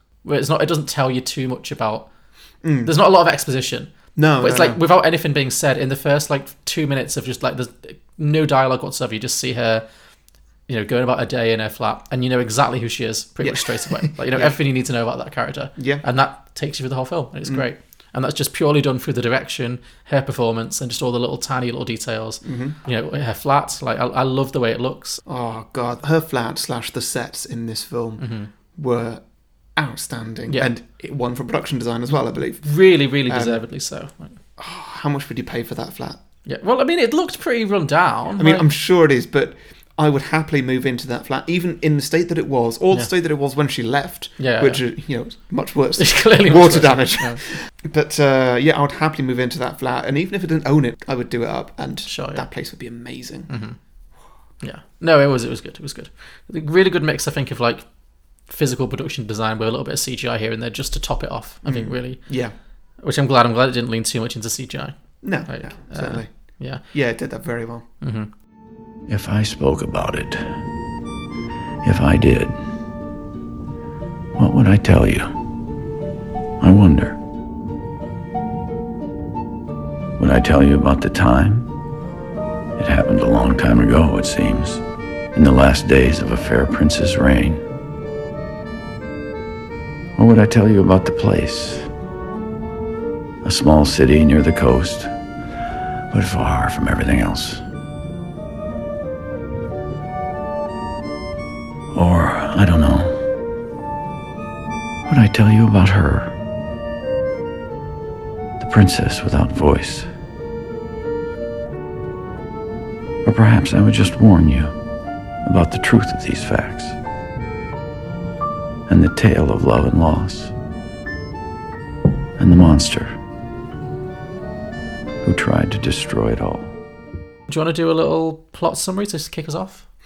Where it's not, it doesn't tell you too much about. There's not a lot of exposition. No, But it's no, like no. without anything being said in the first like two minutes of just like there's no dialogue whatsoever. You just see her, you know, going about her day in her flat, and you know exactly who she is pretty Yeah. much straight away. Like you know everything you need to know about that character. Yeah. Mm. and that takes you through the whole film, and it's great. And that's just purely done through the direction, her performance, and just all the little tiny little details. Mm-hmm. You know, her flat. Like I, I love the way it looks. Oh god, her flat slash the sets in this film were outstanding, Mm-hmm. Yeah. and it won for production design as well, I believe. Really, Um, really deservedly so. Like, How much would you pay for that flat? yeah. Well, I mean, it looked pretty run down. I mean, I'm sure it is, but I would happily move into that flat, even in the state that it was, or the Yeah. state that it was when she left, Yeah, which yeah. is you know much worse. It's clearly much water worse. damage. Yeah. but uh, yeah, I would happily move into that flat, and even if I didn't own it, I would do it up, and Sure, Oh, yeah. Mm. that place would be amazing. Yeah. No, it was it was good. It was good. A Really good mix, I think, of like physical production design with a little bit of CGI here and there just to top it off. I think Mm. really, Yeah, which I'm glad. I'm glad it didn't lean too much into CGI. no, Like, no, uh, certainly, Yeah. Mm-hmm. yeah, it did that very well. If I spoke about it, if I did, what would I tell you? I wonder. Would I tell you about the time? It happened a long time ago, it seems, in the last days of a fair prince's reign. Or would I tell you about the place? A small city near the coast, but far from everything else. Or, I don't know. Would I tell you about her? The princess without voice. Or perhaps I would just warn you about the truth of these facts and the tale of love and loss and the monster who tried to destroy it all. Do you want to do a little plot summary to kick us off?